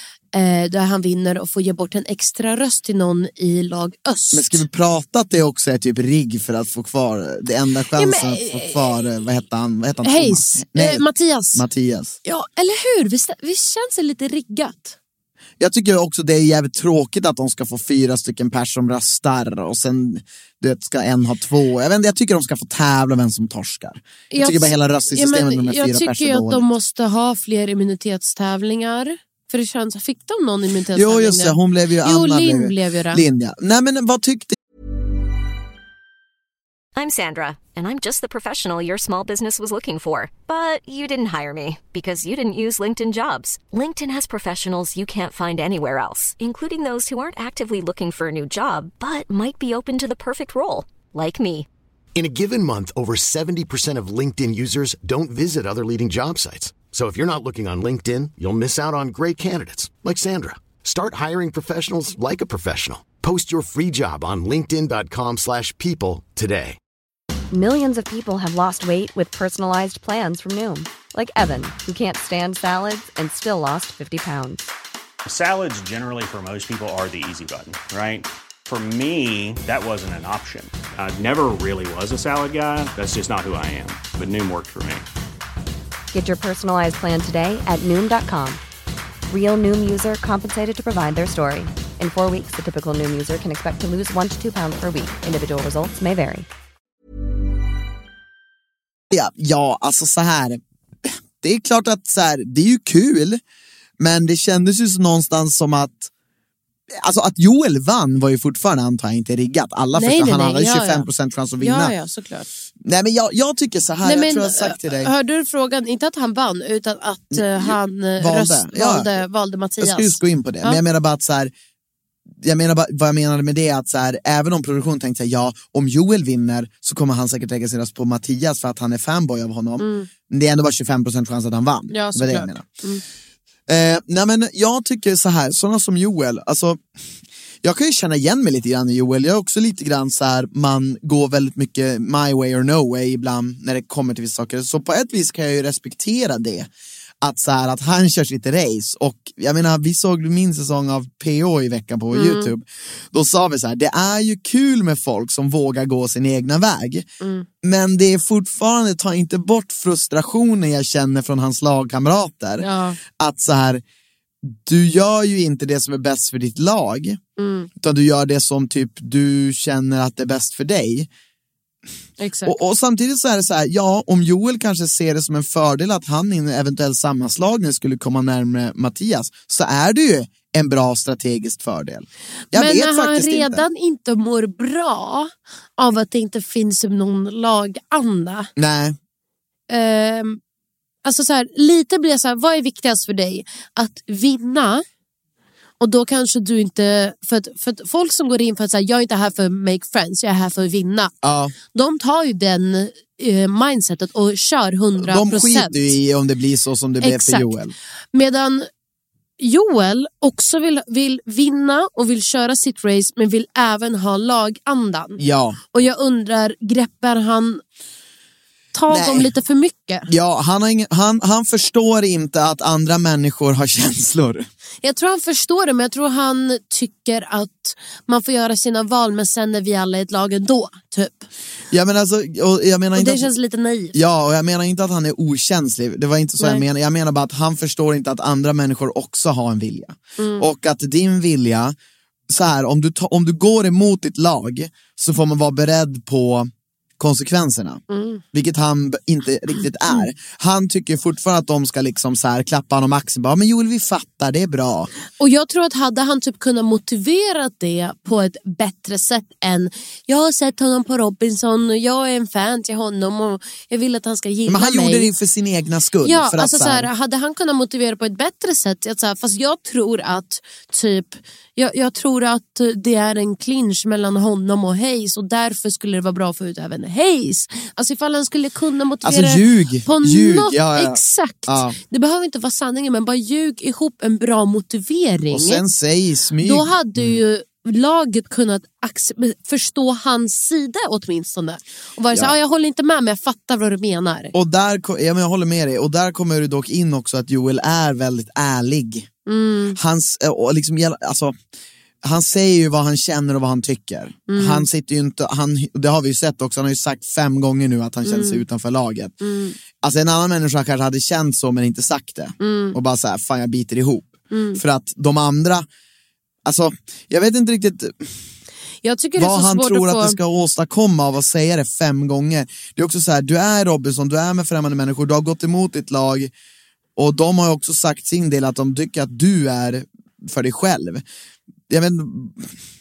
Eh, där han vinner och får ge bort en extra röst till någon i lag öst. Men ska vi prata att det också är typ rigg för att få kvar, det enda chansen men- att få kvar, eh, vad hette han? Vad hette han? Hayes, Nej, eh, Mattias. Mattias. Ja, eller hur? Visst, visst känns det lite riggat? Jag tycker också det är jävligt tråkigt att de ska få fyra stycken pers som röstar och sen du vet, ska en ha två. Jag, vet, inte, jag tycker de ska få tävla vem som torskar. Jag, tycker bara hela röstningssystemet med de här jag fyra tycker perserna ju är att de dåligt. måste ha fler immunitetstävlingar. För det känns, fick de någon immunitetstävling? Jo, just det. Hon blev ju Jo, Anna. Linn ju- blev ju det. Linn, ja. Nej, men vad tyckte I'm Sandra, and I'm just the professional your small business was looking for. But you didn't hire me because you didn't use LinkedIn jobs. LinkedIn has professionals you can't find anywhere else, including those who aren't actively looking for a new job but might be open to the perfect role, like me. In a given month, over 70% of LinkedIn users don't visit other leading job sites. So if you're not looking on LinkedIn, you'll miss out on great candidates like Sandra. Start hiring professionals like a professional. Post your free job on linkedin.com/people slash people today. Millions of people have lost weight with personalized plans from Noom, like Evan, who can't stand salads and still lost 50 pounds. Salads, generally, for most people, are the easy button, right? For me, that wasn't an option. I never really was a salad guy. That's just not who I am. But Noom worked for me. Get your personalized plan today at Noom.com. Real Noom user compensated to provide their story. In four weeks, the typical Noom user can expect to lose one to two pounds per week. Individual results may vary. Ja, ja, alltså så här. Det är klart att så här, det är ju kul, men det kändes ju så någonstans som att Alltså att Joel vann var ju fortfarande antar jag inte riggat. Alla Nej, förstår, nej, han nej, hade ja, ja. 25 chans att vinna. Ja, ja, såklart. Nej men jag, jag tycker så här, Nej, jag men, tror jag har sagt till dig. Mm, Hörde du frågan? Inte att han vann, utan att eh, han eh, valde. Röst, Ja. valde, valde jag Mattias. ska just gå in på det, men jag menar bara att så här, jag menar bara, vad jag menade med det är att så här, även om produktionen tänkte så här, ja, om Joel vinner så kommer han säkert lägga sin röst på Mattias för att han är fanboy av honom. Men det är ändå bara 25 chans att han vann. Mm. Ja, det var det såklart. Mm. jag menar. Eh, nej men jag tycker så här, sådana som Joel, alltså jag kan ju känna igen mig lite grann i Joel. Jag är också lite grann så här, man går väldigt mycket my way or no way ibland när det kommer till vissa saker. Så på ett vis kan jag ju respektera det. Att, så här, att han kör sitt race. Och jag menar, vi såg min säsong av PO i veckan på YouTube. Då sa vi så här, det är ju kul med folk som vågar gå sin egna väg. Men det är fortfarande, ta inte bort frustrationen jag känner från hans lagkamrater. Ja. Att så här, du gör ju inte det som är bäst för ditt lag. Utan du gör det som typ du känner att det är bäst för dig. Exakt. Och, och samtidigt så är det så här, ja om Joel kanske ser det som en fördel att han i en eventuell sammanslagning skulle komma närmare Mattias så är det ju en bra strategisk fördel. Jag men vet när han faktiskt inte. redan inte. mår bra av att det inte finns någon laganda. Nej, Ehm, alltså så här, lite blir jag så här, vad är viktigast för dig? Att vinna och då kanske du inte... För, att, för att folk som går in för att säga jag är inte här för make friends, jag är här för att vinna. ja. De tar ju den eh, mindsetet och kör 100%. de skiter ju i om det blir så som det blev för Exakt. Joel. Medan Joel också vill, vill vinna och vill köra sitt race men vill även ha lagandan. Ja. Och jag undrar, greppar han tag om Nej. lite för mycket? Ja, han, har ingen, han, han förstår inte att andra människor har känslor. Jag tror han förstår det men jag tror han tycker att man får göra sina val men sen är vi alla i ett lag ändå. Typ. Jag menar, alltså, och jag menar Och inte det att- känns lite naivt. Ja, och jag menar inte att han är okänslig. Det var inte så Nej. jag menar. Jag menar bara att han förstår inte att andra människor också har en vilja. Mm. Och att din vilja, så här, om du, ta, om du går emot ditt lag så får man vara beredd på konsekvenserna. Mm. Vilket han b- inte riktigt är. Han tycker fortfarande att de ska liksom så här, klappa honom på axeln. Bara, men Joel, vi fattar, det är bra. Och jag tror att hade han typ kunnat motivera det på ett bättre sätt än jag har sett honom på Robinson och jag är en fan till honom och jag vill att han ska gilla Men han mig. gjorde det för sin egna skull. Ja, för att, alltså så så här- här, hade han kunnat motivera på ett bättre sätt? Att så här, fast jag tror att typ, jag, jag tror att eh, det är en clinch mellan honom och Hayes och därför skulle det vara bra att få ut även Hayes. Alltså ifall han skulle kunna motivera Alltså, ljug, på ljug, något ja, ja. exakt. Ja. Det behöver inte vara sanningen men bara ljug ihop en bra motivering. och sen säg i smyg. Mm. Då hade ju laget kunnat acce- förstå hans sida åtminstone. Och vara så här, "Ah, jag håller inte med men jag fattar vad du menar. Och där, ko- ja, men jag håller med dig, och där kommer du dock in också att Joel är väldigt ärlig. Hans, eh, och liksom, gäll- alltså, han säger ju vad han känner och vad han tycker. Han sitter ju inte, han, det har vi ju sett också, han har ju sagt fem gånger nu att han känner sig utanför laget. Alltså en annan människa kanske hade känt så men inte sagt det. Och bara såhär, fan jag biter ihop. För att de andra, alltså jag vet inte riktigt Jag tycker det är vad så han svårt tror att att, få... det ska åstadkomma av att säga det fem gånger. Det är också så här, du är Robinson, du är med främmande människor, du har gått emot ditt lag och de har ju också sagt sin del att de tycker att du är för dig själv. Jag vet,